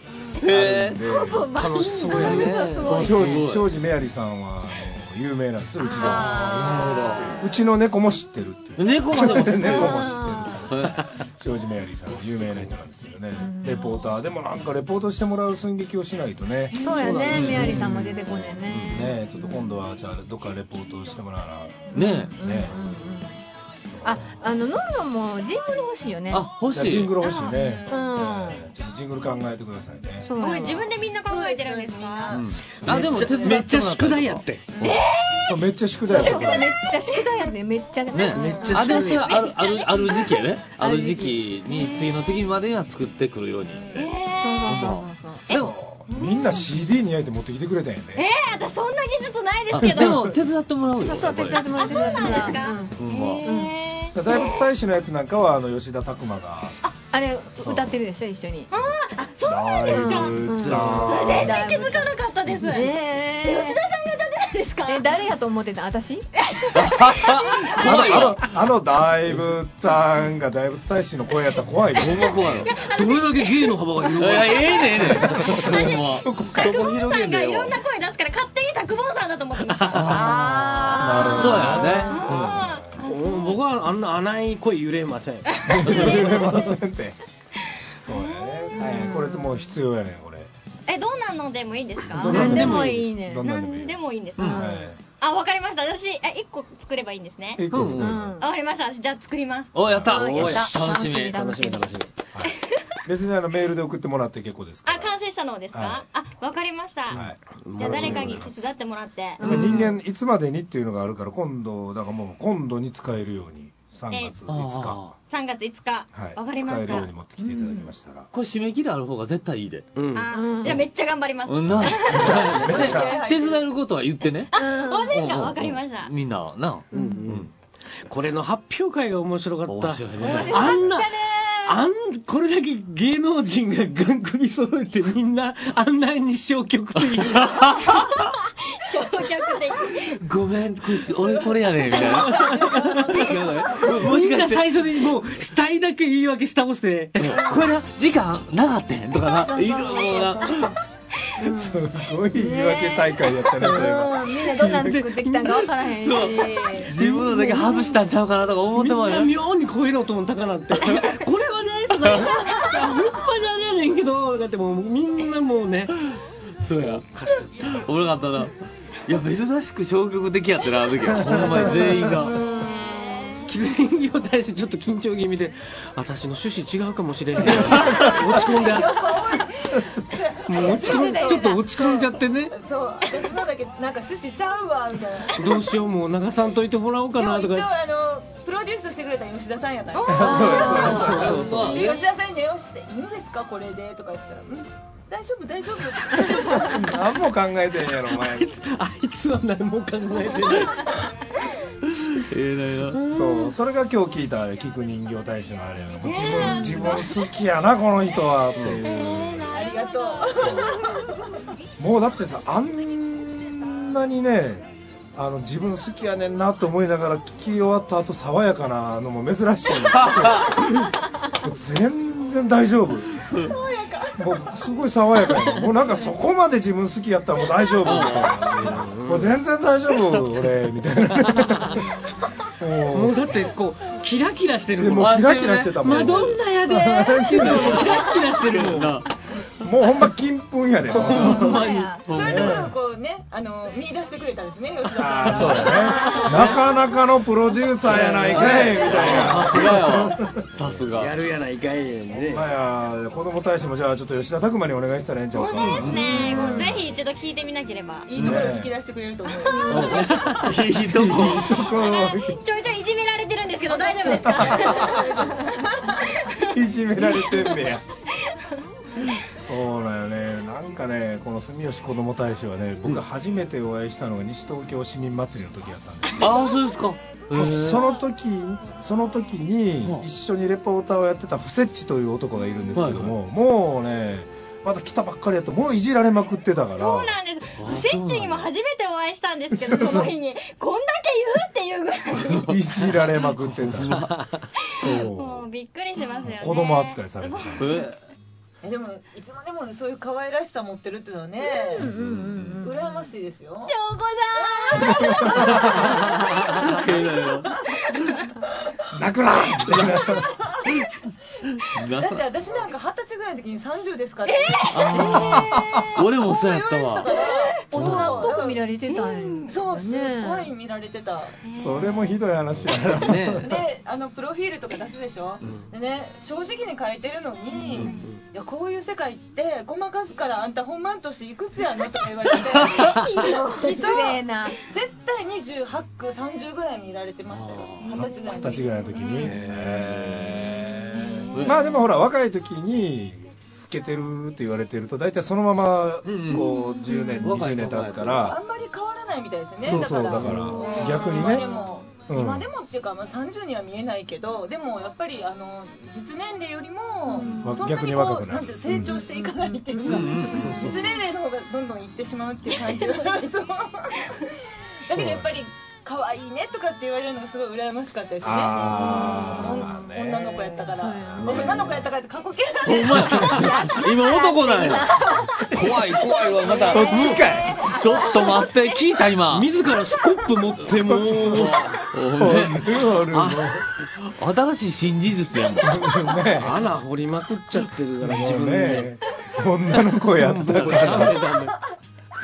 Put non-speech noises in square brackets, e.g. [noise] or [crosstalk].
あるんで楽しそうやねすごい庄司庄司メアリさんはあの有名なんですようちであーなるうちの猫も知ってるっていう猫までも知ってる猫 [laughs] も知ってる庄司メアリーさん有名な人なんですけどねうんレポーターでもなんかレポートしてもらう寸劇をしないとねそうやねメアリーさんも出てこんねんねねちょっと今度はじゃあどっかレポートしてもらわなねうんうんうんああのノンノンもジングル欲しいよねあ欲いやしジンいグル欲しいねうんええちょっとジングル考えてくださいねそうやおわい自分でみんな考えてるんですかうんあでもめっちゃ宿題やってそうめっちゃ宿題やっためっちゃ宿題やねめっちゃねねうんめっちゃあでもそれはあるあるある時期やねああるる時時期期に次の時までには作ってくるようにってそうそうそうそうでもみんな CD に焼いて持ってきてくれたんやえねー、私そんな技術ないですけあどでも手伝ってもらうよそうそう手伝ってもらう手伝ってもらううんうんまあえー大仏大使のやつなんかはあの吉田拓磨があれ歌ってるでしょ一緒にあそうなん大ですか仏うんさん全然気づかなかったです、ねえ吉田さんが歌ってたんですかえ誰やと思ってた私あのあのあの大仏さんが大仏大使の声やったら怖いほんま怖いわどれだけ芸の幅がい広がやるええねんええねんほんまそこタクボン広さげんんがでいろよんな声出すから勝手にタクボンさんだと思ってましたあなるほそうどやねあーうん僕はあんな穴い声揺れません揺れませんってそうやね大変これってもう必要やねこれえどんなのでもいいんですかどんな何のでもいいねどんなんでもいいでよもいいんですうんかはあわかりました私え一個作ればいいんですねいいいことですねうんわかりましたじゃあ作りますおやったうんおいやった楽しみ楽しみ楽しみはい別にあのメールで送ってもらって結構ですかあら完成したのですか、はいあわかりました、はいじゃあ誰かに手伝ってもらって、うん人間いつまでにっていうのがあるから今度だからもう今度に使えるように3月5日あ3月5日、はいわかりま使えしるたように持ってきていただきましたらーこれ締め切りある方が絶対いいでうんあ、うんじゃあめっちゃ頑張ります、うんなめっち [laughs] ゃ手伝えることは言ってね本当ですかうんうんうんわかりましたみんななうんうんこれの発表会が面白かった面白いね面白あんかなったねあんこれだけ芸能人がガン首揃えてみんなあんなに消極的消極的ごめんこいつ俺これやねんみたいなやばいもみしんかなして最初にもう死体だけ言い訳したもしてこれな時間なかったんとかなそういそうろそういろなすごい言い訳大会やったねそういえばうんみんなどんなん作ってきたんかわからへんし自分のだけ外したんちゃうかなとか思っみてんもならうね妙に声のトーン高なってこれはねとかほんまにあれやねんけどだってもうみんなもうねそうやおもろかったないや珍しく消極的やってなあの時はほんまに全員が気分業大使ちょっと緊張気味で私の趣旨違うかもし [laughs] れない落ち込んでもう落ち込んちょっと落ち込んじゃってねそう私のだけなんか趣旨ちゃうわみたいなどうしようもう流さんといてもらおう [laughs] かなでとも一応かあのプロデュースしてくれた吉田さんやからそうそうそうそうそうで吉田さんに電話して「いいんですかこれで」とか言ったら「うん大丈夫大丈夫」って何も考えてんやろお前あいつは何も考えてないええなそうそれが今日聞いたあれ聞く人形大使のあれやなもう自分自分好きやなこの人はっていうありがとうもうだってさあんなにねあの自分好きやねんなと思いながら聞き終わった後爽やかなのも珍しいの全然大丈夫もうすごい爽やかやねもうなんかそこまで自分好きやったらもう大丈夫みたいなもう全然大丈夫俺みたいなももうだってこうキラキラしてるでももうんキラキラしてたもんマドンナや [laughs] でーキラキラしてるもんなもうほんま金粉やでほんまにそういうところをこうねあの見出してくれたんですね吉田さんがああそうだねなかなかのプロデューサーやないかいみたいなさすがやわさすがやるやないかいねまあや子供大使もじゃあちょっと吉田拓磨にお願いしたらええんちゃう本か当ですねもうぜひ一度聞いてみなければ [laughs] いいところ引き出してくれると思ういいとこそこちょいちょいいじめられてるんですけど大丈夫ですか [laughs] いじめられて [laughs] んねやそうだよねなんかねこの住吉子供大使はね僕初めてお会いしたのが西東京市民祭りの時やったんですああそうですかえもうーその時その時に一緒にレポーターをやってたフセッチという男がいるんですけども、もうねまだ来たばっかりやともういじられまくってたからそうなんですあ不セッチにも初めてお会いしたんですけどその日にこんだけ言うっていうぐらいいじられまくってた [laughs] そもうびっくりしますよねう子供扱いされてたえ [laughs] えでもいつまでもねそういう可愛らしさ持ってるっていうのはね羨ましいですよ証拠だーえ [laughs] なよ泣くなみたいな [laughs] だなって私なんか二十歳ぐらいの時に30ですかって、あー俺もそうやったわ大大人人っぽく見られれてたんやそうすっごいね見られてたそれもひどい話やなねであのプロフィールとか出すでしょ、でね正直に書いてるのに、いやこういう世界ってごまかすからあんたほんまん年いくつやのとか言わ [laughs] れて失礼な絶対28区30ぐらいにいられてましたよ二十歳ぐらい二の十歳時ぐらいの時にへーまあでもほら若い時に老けてるって言われてると大体そのままうんうんこう10年若い20年経つかあらんまり変わらないみたいですよねそうそうだだかからら逆に今ねでもうん今でもっていうか、まあ、30には見えないけどでもやっぱりあの実年齢よりも、うんそんな逆ににこ若うくなるなんていう成長していかないっていうか、実年齢の方がどんどんいってしまうっていう感 [laughs] じがそうだけどやっぱり可愛いねとかって言われるのがすごい羨ましかったですねあーうん女の子やったから、そうやね女の子やったからって過去形ほんまや今男なんや怖い怖いわまたそっちかいちょっと待って、聞いた今。自らスコップ持ってもうおねおるおる新しい新事実やもん。穴掘りまくっちゃってるから自もう分ねで。女の子やったかダメらダメ